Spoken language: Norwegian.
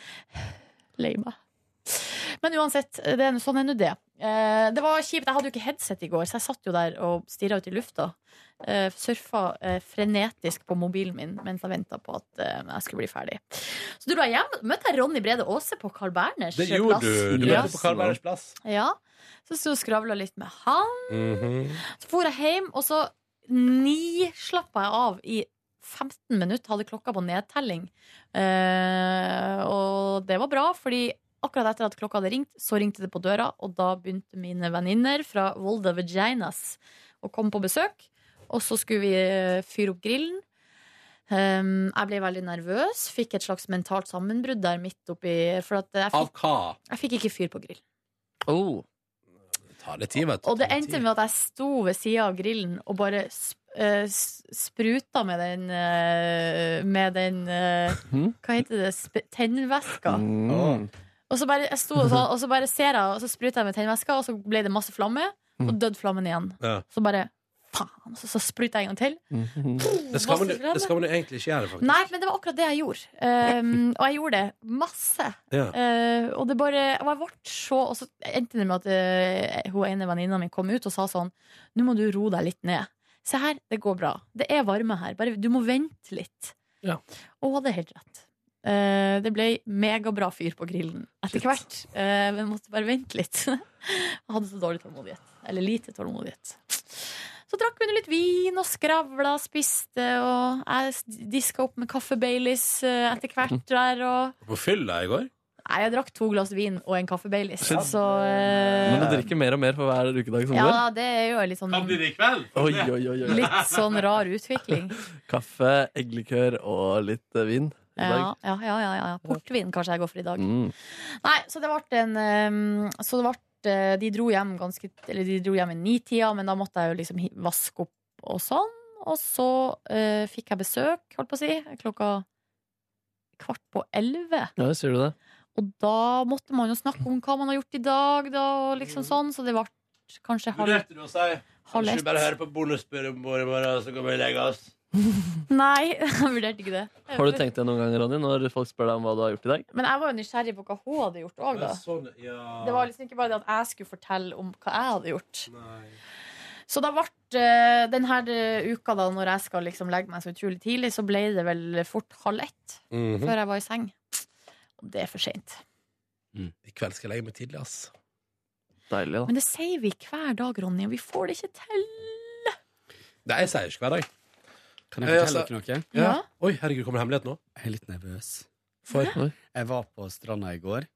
lei meg. Men uansett, det er, sånn er nå det. Eh, det var kjipt. Jeg hadde jo ikke headset i går, så jeg satt jo der og stirra ut i lufta. Eh, surfa eh, frenetisk på mobilen min mens jeg venta på at eh, jeg skulle bli ferdig. Så dro jeg hjem. Møtte jeg Ronny Brede Aase på Carl Berners Det gjorde plass. du. Du Ja. møtte på Carl Berners plass. Ja. Så sto jeg og skravla litt med han. Mhm. Så for jeg hjem, og så nislappa jeg av i 15 minutter, hadde klokka på nedtelling. Eh, og det var bra, fordi akkurat etter at klokka hadde ringt, så ringte det på døra, og da begynte mine venninner fra Volda Vaginas å komme på besøk. Og så skulle vi eh, fyre opp grillen. Eh, jeg ble veldig nervøs, fikk et slags mentalt sammenbrudd der midt oppi For at jeg Av fikk, hva? jeg fikk ikke fyr på grill. Ta det tid, vet du. Og det endte med at jeg sto ved sida av grillen og bare sp eh, s- spruta med den eh, Med den eh, Hva heter det? Sp tennvæska. Mm. Og så bare, jeg sto og sånn, og så bare ser jeg, og så spruta jeg med tennvæska, og så ble det masse flamme. Og døde flammen igjen. Ja. Så bare faen! Så, så spruta jeg en gang til. Det skal, man, jo- det skal man jo egentlig ikke gjøre, faktisk. Nei, men det var akkurat det jeg gjorde. Ehm, og jeg gjorde det masse. Ja. Eh, og det bare og jeg ble så, og så endte det med at eh, hun ene venninna mi kom ut og sa sånn Nå må du roe deg litt ned. Se her, det går bra. Det er varme her. Bare, du må vente litt. Og hun hadde helt rett. Eh, det ble megabra fyr på grillen etter hvert. Eh, men måtte bare vente litt. Jeg hadde så dårlig tålmodighet. Eller lite tålmodighet. Så drakk vi nå litt vin og skravla, spiste, og jeg diska opp med kaffe Baileys eh, etter hvert der, og På fylla i går? Nei, jeg drakk to glass vin og en kaffe Baileys, Shit. så eh, Man må drikke mer og mer for hver ukedag som Ja, det er jo en litt sånn går. Oi, oi, oi, oi. Litt sånn rar utvikling. Kaffe, egglikør og litt eh, vin. i Ja, dag. ja, ja, ja, ja. Portvin kanskje jeg går for i dag. Mm. Nei, så det ble en ehm, Så det ble eh, De dro hjem ganske Eller de dro hjem i nitida, men da måtte jeg jo liksom hi- vaske opp og sånn. Og så eh, fikk jeg besøk, holdt på å si, klokka kvart på elleve. Ja, sier du det? Og da måtte man jo snakke om hva man har gjort i dag, da, og liksom sånn. Så det ble kanskje halv Vurderte Mm. du å si Halv Kanskje ett. vi bare hører på bonussporet om våre morgener, så kan vi legge oss? Nei, jeg vurderte ikke det. Har du tenkt det noen gang, Ronny, når folk spør deg om hva du har gjort i dag? Men jeg var jo nysgjerrig på hva hun hadde gjort òg, da. sånn, Det var liksom ikke bare det at jeg skulle fortelle om hva jeg hadde gjort. Så da ble eh, den her eh, uka, da, når jeg skal liksom legge meg så utrolig tidlig, så ble det vel fort halv ett Mhm. før jeg var i seng. Og det er for seint. I kveld skal jeg legge meg tidlig, ass. Deilig, Men det sier vi hver dag, Ronny, og vi får det ikke til. Det er seiers hver dag. Kan jeg fortelle dere noe? Ja. altså- Oi, herregud, kommer det hemmelighet nå? Jeg er litt nervøs. For? Jeg var på stranda i går,